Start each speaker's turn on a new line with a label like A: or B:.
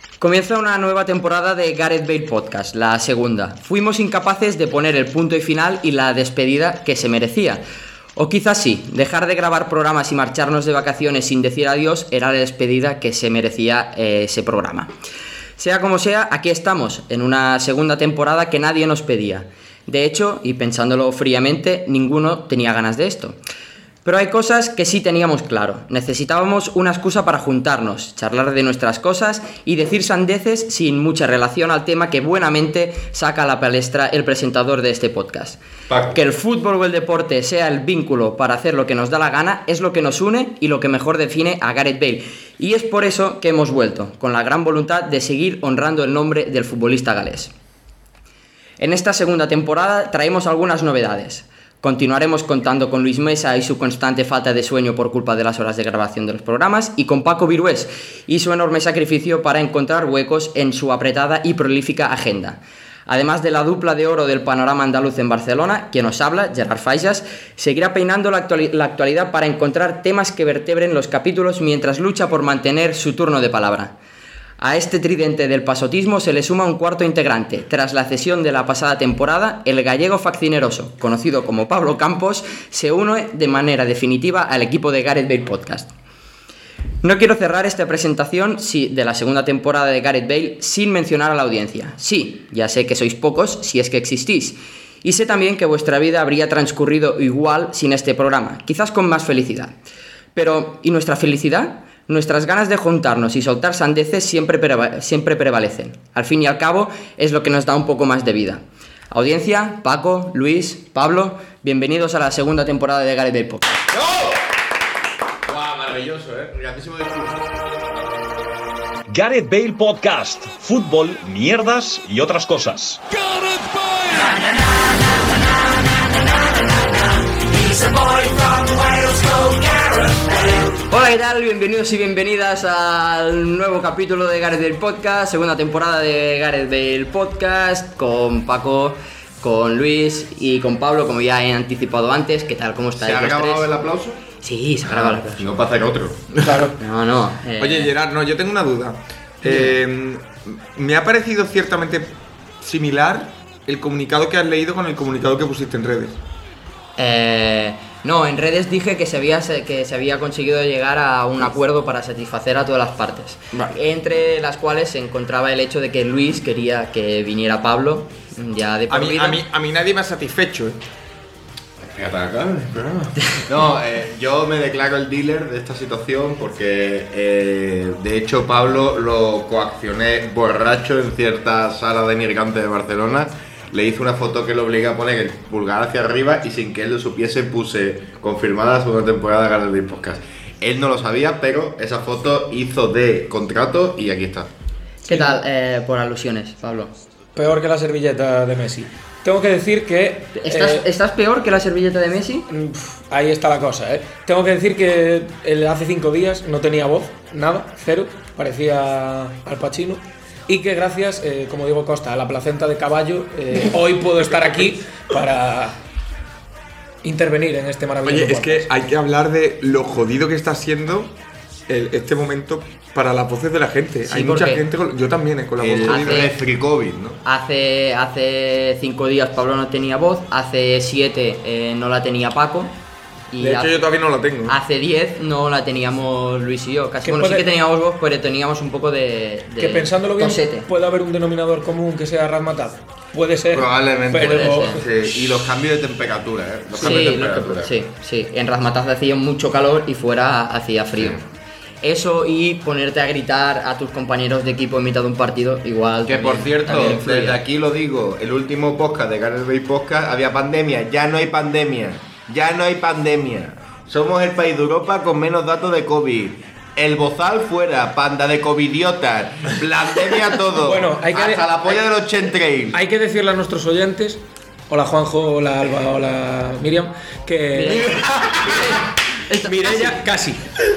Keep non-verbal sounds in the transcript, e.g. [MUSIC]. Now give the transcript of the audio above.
A: Comienza una nueva temporada de Gareth Bale Podcast, la segunda. Fuimos incapaces de poner el punto y final y la despedida que se merecía. O quizás sí, dejar de grabar programas y marcharnos de vacaciones sin decir adiós era la despedida que se merecía eh, ese programa. Sea como sea, aquí estamos, en una segunda temporada que nadie nos pedía. De hecho, y pensándolo fríamente, ninguno tenía ganas de esto. Pero hay cosas que sí teníamos claro. Necesitábamos una excusa para juntarnos, charlar de nuestras cosas y decir sandeces sin mucha relación al tema que buenamente saca a la palestra el presentador de este podcast.
B: Pac.
A: Que el fútbol o el deporte sea el vínculo para hacer lo que nos da la gana es lo que nos une y lo que mejor define a Gareth Bale. Y es por eso que hemos vuelto, con la gran voluntad de seguir honrando el nombre del futbolista galés. En esta segunda temporada traemos algunas novedades. Continuaremos contando con Luis Mesa y su constante falta de sueño por culpa de las horas de grabación de los programas y con Paco Virués y su enorme sacrificio para encontrar huecos en su apretada y prolífica agenda. Además de la dupla de oro del panorama andaluz en Barcelona, que nos habla, Gerard Faixas, seguirá peinando la, actuali- la actualidad para encontrar temas que vertebren los capítulos mientras lucha por mantener su turno de palabra. A este tridente del pasotismo se le suma un cuarto integrante. Tras la cesión de la pasada temporada, el gallego faccineroso, conocido como Pablo Campos, se une de manera definitiva al equipo de Gareth Bale Podcast. No quiero cerrar esta presentación sí, de la segunda temporada de Gareth Bale sin mencionar a la audiencia. Sí, ya sé que sois pocos, si es que existís. Y sé también que vuestra vida habría transcurrido igual sin este programa, quizás con más felicidad. Pero, ¿y nuestra felicidad? Nuestras ganas de juntarnos y soltar sandeces siempre, preva- siempre prevalecen. Al fin y al cabo, es lo que nos da un poco más de vida. Audiencia, Paco, Luis, Pablo, bienvenidos a la segunda temporada de Gareth Bale Podcast.
B: Guau, maravilloso, eh. Grandísimo discurso.
C: Gareth Bale Podcast, fútbol, mierdas y otras cosas.
A: Hola, ¿qué tal? Bienvenidos y bienvenidas al nuevo capítulo de Gareth Bale Podcast, segunda temporada de Gareth Bale Podcast, con Paco, con Luis y con Pablo, como ya he anticipado antes. ¿Qué tal? ¿Cómo
B: ¿Se
A: estáis
B: ha
A: los
B: grabado
A: tres?
B: el aplauso?
A: Sí, se ha grabado el aplauso.
B: No para hacer otro.
A: No, no. eh,
D: Oye, Gerard, no, yo tengo una duda. Eh, me ha parecido ciertamente similar el comunicado que has leído con el comunicado que pusiste en redes.
A: eh, no, en redes dije que se, había, que se había conseguido llegar a un acuerdo para satisfacer a todas las partes.
D: Vale.
A: Entre las cuales se encontraba el hecho de que Luis quería que viniera Pablo, ya de por
D: A mí,
A: vida.
D: a mí, a mí nadie me ha satisfecho. eh.
B: Fíjate acá, el programa. [LAUGHS] No, eh, yo me declaro el dealer de esta situación porque eh, de hecho Pablo lo coaccioné borracho en cierta sala de Nirgante de Barcelona. Le hice una foto que lo obliga a poner el pulgar hacia arriba y sin que él lo supiese puse confirmada la segunda temporada de Garden Podcast. Él no lo sabía, pero esa foto hizo de contrato y aquí está.
A: ¿Qué tal eh, por alusiones, Pablo?
E: Peor que la servilleta de Messi. Tengo que decir que.
A: ¿Estás,
E: eh,
A: estás peor que la servilleta de Messi?
E: mm, pf, ahí está la cosa, ¿eh? Tengo que decir que el- hace cinco días no tenía voz, nada, cero, parecía al Pacino. Y que gracias, eh, como digo Costa, a la placenta de caballo, eh, hoy puedo estar aquí para intervenir en este maravilloso.
D: Oye, es que
E: podcast.
D: hay que hablar de lo jodido que está siendo el- este momento para las voces de la gente.
A: Sí,
D: hay mucha
A: porque-
D: gente, con- yo también, eh, con la voz
B: El
D: jodida.
A: hace-
B: refri-covid, ¿no?
A: Hace, hace cinco días Pablo no tenía voz, hace siete eh, no la tenía Paco y
D: De hecho,
A: hace,
D: yo todavía no la tengo. eh.
A: hace diez no la teníamos Luis y yo. Casi,
E: Que
A: bueno, sí
E: puede-
A: que teníamos voz, pero teníamos un poco de, de
E: Que pensándolo bien,
A: tosete.
E: puede haber un denominador común que sea Razmataz. Puede ser.
B: Probablemente.
E: pero-
A: Puede
B: Eh, Sí, Y los cambios de temperatura, ¿eh?
E: pues,
B: Los
A: Sí,
B: cambios de
A: lo que-
B: temperatura.
A: sí, sí. En Razmataz hacía mucho calor y fuera hacía frío. Eso y ponerte a gritar a tus compañeros de equipo en mitad de un partido, igual.
B: Que
A: también-
B: por cierto,
A: también influye.
B: desde aquí lo digo, el último podcast de Gareth Bay Podcast había pandemia, ya no hay pandemia, ya no hay pandemia. Somos el país de Europa con menos datos de COVID. El bozal fuera, panda de covidiotas, pandemia
A: [LAUGHS]
B: todo.
E: Bueno, hay que-
B: Hasta la polla de los chemtrails.
E: Hay que decirle a nuestros oyentes, hola Juanjo, hola Alba, hola Miriam, que...
A: Esto- ah,
E: Mireia, casi.